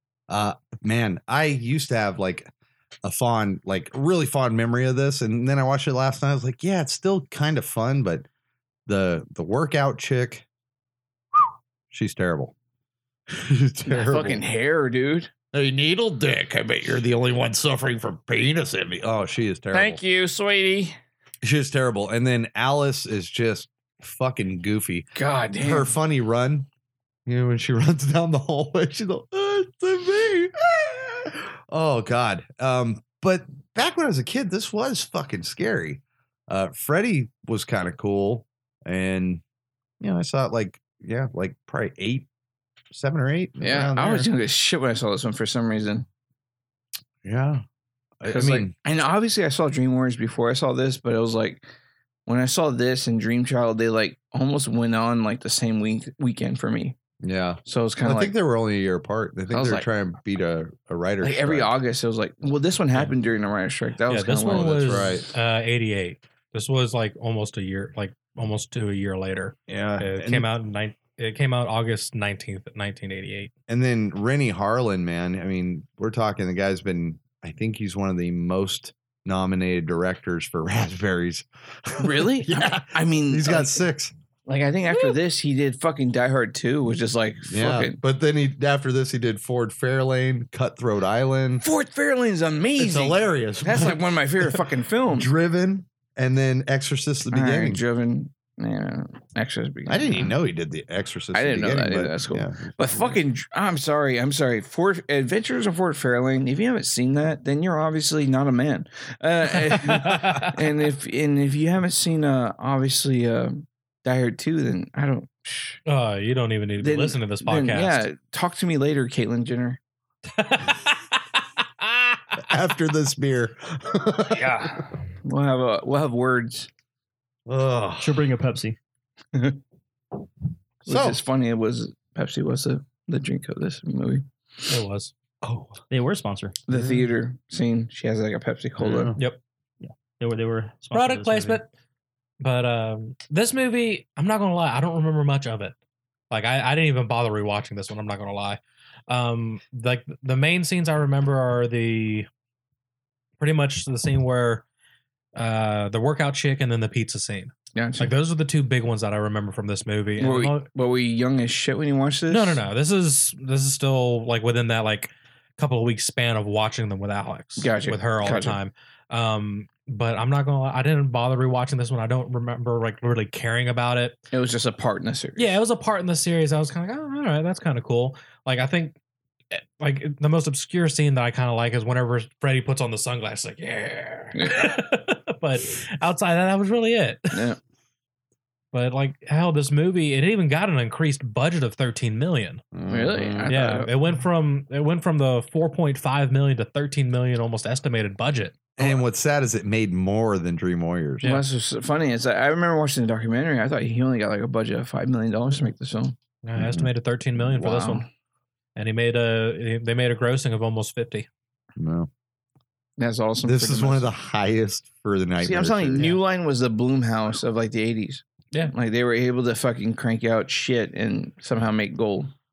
Uh man, I used to have like a fond, like really fond memory of this. And then I watched it last night. I was like, yeah, it's still kind of fun, but the the workout chick, she's terrible. she's That terrible. fucking hair, dude. Hey, needle dick. I bet you're the only one suffering from penis envy. Oh, she is terrible. Thank you, sweetie. She is terrible. And then Alice is just fucking goofy. God damn. Her funny run, you know, when she runs down the hallway, she's like, "Ah, it's a me. Ah." Oh God. Um, but back when I was a kid, this was fucking scary. Uh Freddy was kind of cool. And you know, I saw it like, yeah, like probably eight, seven or eight. yeah, around I was there. doing this shit when I saw this one for some reason. Yeah. I, I Because mean, like, and obviously I saw Dream Warriors before I saw this, but it was like when I saw this and Dream Child, they like almost went on like the same week weekend for me. Yeah. So it's kind of I like think they were only a year apart. I think I was they were like- trying to beat a, a writer. like every strike. August, it was like, well, this one happened during the writer strike. That was yeah, kind this of one one. was right. uh, 88. This was like almost a year, like almost to a year later. Yeah, It and- came out in nine. It came out August 19th, 1988. And then Rennie Harlan, man. I mean, we're talking the guy's been, I think he's one of the most nominated directors for Raspberries. Really? yeah. I mean, He's got like- six. Like I think after this, he did fucking Die Hard Two, which is like Yeah. fucking But then he after this he did Ford Fairlane, Cutthroat Island. Fort Fairlane's amazing. It's hilarious. That's like one of my favorite fucking films. Driven and then Exorcist the All right, beginning. driven. Yeah, actually, it's beginning. I didn't even know he did the Exorcist. I the didn't know that beginning, either. but That's cool. yeah. But fucking, I'm sorry, I'm sorry. Fort Adventures of Fort Fairlane. If you haven't seen that, then you're obviously not a man. Uh, and if and if you haven't seen, uh, obviously, uh, Die Hard Two, then I don't. Oh, you don't even need to be Then- listening to this then, podcast. yeah, talk to me later, Caitlyn Jenner. After this beer. yeah, Ah. we'll have a we'll have words. Ugh. She'll bring a Pepsi. Which So- is funny. It was Pepsi was the the drink of this movie. It was. Oh. They were a sponsor. The Yeah. theater scene. She has like a Pepsi Cola. Yep. They were. They were a sponsor for Product this movie. placement. But um, this movie, I'm not gonna lie, I don't remember much of it. Like I, I didn't even bother rewatching this one. I'm not gonna lie. Um, like the main scenes I remember are the pretty much the scene where uh the workout chick and then the pizza scene. Yeah. Like those are the two big ones that I remember from this movie. And were, we, mo- were we young as shit when you watched this? No, no, no. This is this is still like within that like couple of weeks span of watching them with Alex. Gotcha. With her all Gotcha. the time. Um, but I'm not gonna lie, I didn't bother rewatching this one. I don't remember like really caring about it. It was just a part in the series. Yeah, it was a part in the series. I was kind of like, oh, all right, that's kind of cool. Like I think eh, like the most obscure scene that I kind of like is whenever Freddy puts on the sunglasses, like yeah. but outside of that, that was really it. Yeah. But like hell, this movie it even got an increased budget of 13 million Really? Mm. I yeah, thought- it went from it went from the 4.5 million to 13 million almost estimated budget. And what's sad is it made more than Dream Warriors. Yeah. Well, that's what's funny is that I remember watching the documentary. I thought he only got like a budget of five million dollars to make this film. Uh, Estimated 13 million for this Mm-hmm. Wow. one, and he made a they made a grossing of almost 50. No. That's awesome. This freaking is one of the mess. highest for the night. See, I'm telling you, New Line was the Bloomhouse of like the '80s. Yeah. like they were able to fucking crank out shit and somehow make gold.